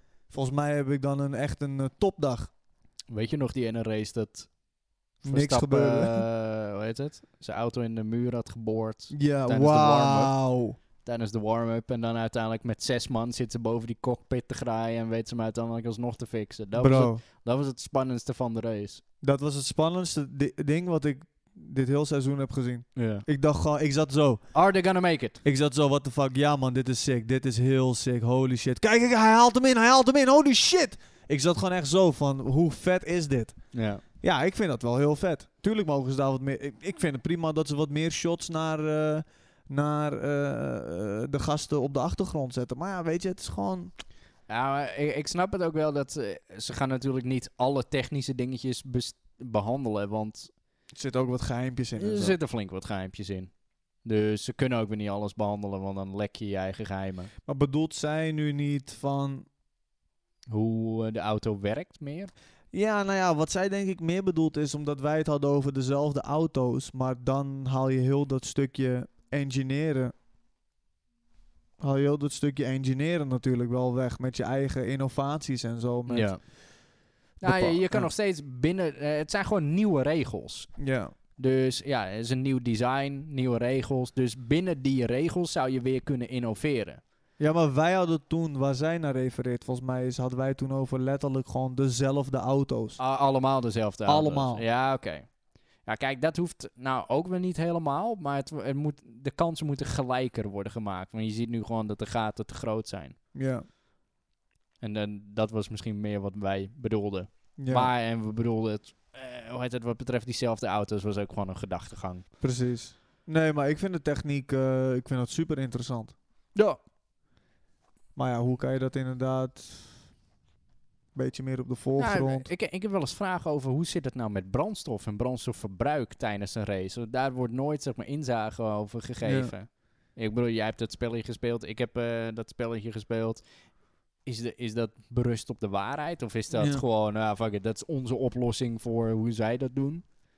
Volgens mij heb ik dan een, echt een eh, topdag. Weet je nog die ene race dat Niks Verstappen, gebeurde. eh, hoe heet het? Zijn auto in de muur had geboord. Ja, tijdens de warm-up. wauw. tijdens de warm-up. En dan uiteindelijk met zes man zitten ze boven die cockpit te graaien. En weten ze hem uiteindelijk alsnog te fixen. Dat, Was het, Bro, dat was het spannendste van de race. dat was het spannendste di- ding wat ik dit heel seizoen heb gezien. Ja. Ik dacht gewoon, ik zat zo. Are they gonna make it? Ik zat zo, what the fuck, ja man, dit is sick, dit is heel sick, holy shit. Kijk, kijk, hij haalt hem in, hij haalt hem in, holy shit. Ik zat gewoon echt zo van, hoe vet is dit? Ja. Ja, ik vind dat wel heel vet. Tuurlijk mogen ze daar wat meer, ik, ik vind het prima dat ze wat meer shots naar, eh, naar eh, eh, de gasten op de achtergrond zetten. Maar ja, weet je, het is gewoon... Ja, maar ik, ik snap het ook wel dat ze, ze gaan natuurlijk niet alle technische dingetjes bes- behandelen. Want Er zitten ook wat geheimpjes in. er zitten flink wat geheimpjes in. Dus ze kunnen ook weer niet alles behandelen, want dan lek je je eigen geheimen. Maar bedoelt zij nu niet van... Hoe eh, de auto werkt meer. Ja, nou ja, wat zij denk ik meer bedoelt is omdat wij het hadden over dezelfde auto's, maar dan haal je heel dat stukje engineeren. Haal je heel dat stukje engineeren natuurlijk wel weg met je eigen innovaties en zo. Met ja. Nou, je, bepa- je kan ja. nog steeds binnen... eh, het zijn gewoon nieuwe regels. Ja. Dus ja, het is een nieuw design, nieuwe regels. Dus binnen die regels zou je weer kunnen innoveren. ja, maar wij hadden toen, waar zij naar refereert, volgens mij is, hadden wij toen over letterlijk gewoon dezelfde auto's. A- allemaal dezelfde auto's. Allemaal. Ja, oké. Ja, kijk, dat hoeft nou ook weer niet helemaal. Maar het, het moet, de kansen moeten gelijker worden gemaakt. Want je ziet nu gewoon dat de gaten te groot zijn. eh, Ja. En dan, dat was misschien meer wat wij bedoelden. ja. Maar en we bedoelden het eh, hoe heet het, wat betreft diezelfde auto's was ook gewoon een gedachtegang. Precies. Nee, maar ik vind de techniek, eh, ik vind dat super interessant. Ja. Maar ja, hoe kan je dat inderdaad een beetje meer op de Nou, voorgrond? ik, ik heb wel eens vragen over hoe zit het nou met brandstof en brandstofverbruik tijdens een race. Want Daar wordt nooit zeg maar, inzage over gegeven. Ik bedoel, jij hebt dat spelletje gespeeld, ik heb eh, dat spelletje gespeeld. Is, de, is dat berust op de waarheid? Of is dat Ja. gewoon, nou fuck it, dat is onze oplossing voor hoe zij dat doen?